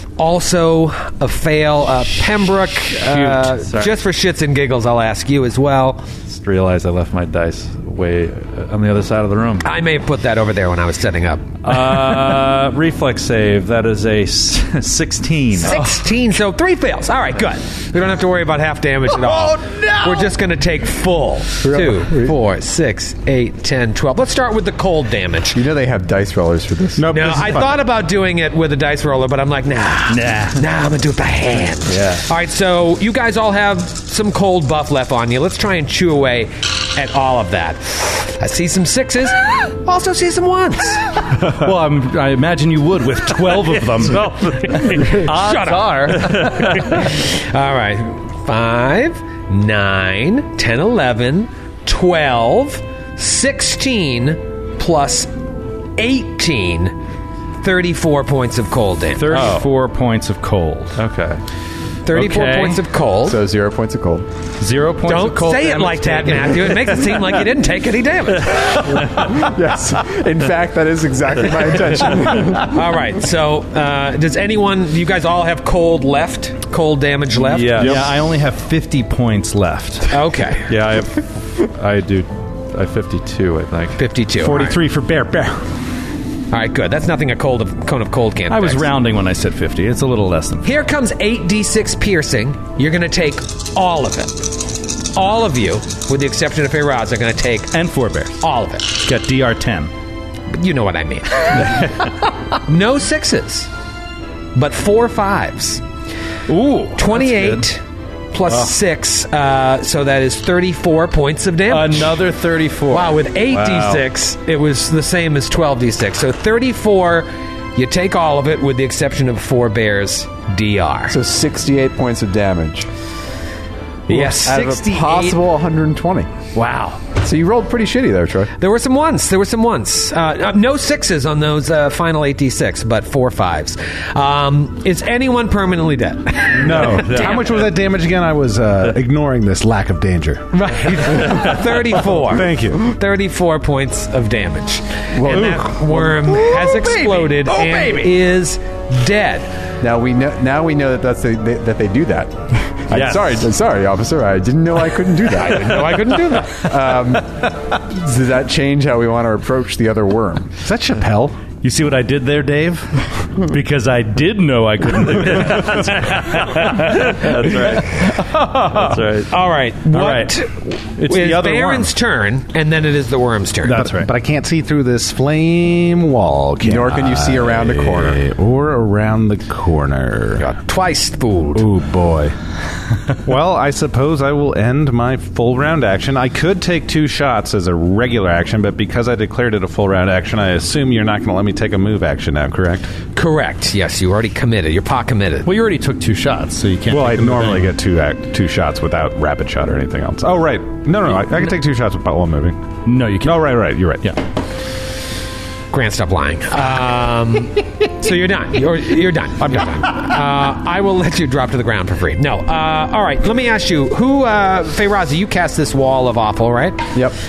Also, a fail. Uh, Pembroke, uh, Sorry. just for shits and giggles, I'll ask you as well. Just realized I left my dice way uh, on the other side of the room. I may have put that over there when I was setting up. Uh, reflex save. That is a s- 16. Oh. 16, so three fails. All right, good. We don't have to worry about half damage at all. Oh, no! We're just going to take full. Two, four, six, eight, 10, 12. Let's start with the cold damage. you know they have dice rollers for this. Nope, No, this is I fun. thought about doing it with a dice roller, but I'm like, nah, nah, nah. I'm gonna do it by hand. Yeah. All right, so you guys all have some cold buff left on you. Let's try and chew away at all of that. I see some sixes. Also see some ones. Well, I'm, I imagine you would with 12 of them. Shut up. all right, five, nine, ten, eleven, twelve, sixteen, plus eighteen. 34 points of cold damage. Oh. 34 points of cold. Okay. 34 okay. points of cold. So zero points of cold. Zero points Don't of cold. say it damage like that, taken. Matthew. It makes it seem like you didn't take any damage. Yes. In fact, that is exactly my intention. All right. So, uh, does anyone? Do you guys all have cold left? Cold damage left? Yeah. Yeah, I only have 50 points left. Okay. Yeah, I have, I do. I have 52, I think. Fifty-two. for Bear Bear. All right. All right, Good. That's nothing a cold of, cone of cold can. I was fix. rounding when I said 50. It's a little less than. Here comes eight d6 piercing. You're going to take all of it. All of you, with the exception of Faraz, are going to take And four bears. all of it. Got DR 10. But you know what I mean. no sixes, but four fives. Ooh. Oh. 28 plus 6, uh, so that is 34 points of damage. Another 34. wow, with 8d6, it was the same as 12d6. So 34, you take all of it with the exception of 4 bears DR. so 68 points of damage. yes, Out of a 68. possible 120. Wow. So you rolled pretty shitty there, Troy. There were some ones. There were some ones. Uh, Uh, no sixes on those uh, final 8d6, but four fives. Um, is anyone permanently dead? No. How much was that damage again? I was uh, ignoring this lack of danger. Right. 34. Thank you. 34 points of damage. and that worm has exploded and is dead. Now we know. Now we know that that's the, they, that they do that. I'm Yes. sorry, I'm sorry, officer. I didn't know I couldn't do that. I didn't know I couldn't do that. Um, does that change how we want to approach the other worm? Is that Chappelle? You see what I did there, Dave? because I did know I couldn't do it. That's right. That's right. All right. What? All right. It's the other Baron's turn, and then it is the worm's turn. That's right. But I can't see through this flame wall. Can Nor can you see around the I? corner. Or around the corner. Got Oh, twice fooled. Oh boy. well, I suppose I will end my full round action. I could take two shots as a regular action, but because I declared it a full round action, I assume you're not going to let me take a move action now, correct? Correct. Yes, you already committed. You're pot committed. Well, you already took two shots, so you can't. Well, take I them normally back. get two act, two shots without rapid shot or anything else. Oh, right. No, no, no. I, I can take two shots without one moving. No, you can't. Oh, right, right. You're right. Yeah. Grant, stop lying. Um, so you're done. You're, you're done. I'm done. Uh, I will let you drop to the ground for free. No. Uh, all right. Let me ask you. Who, uh, Feyrazi, you cast this wall of awful, right? Yep.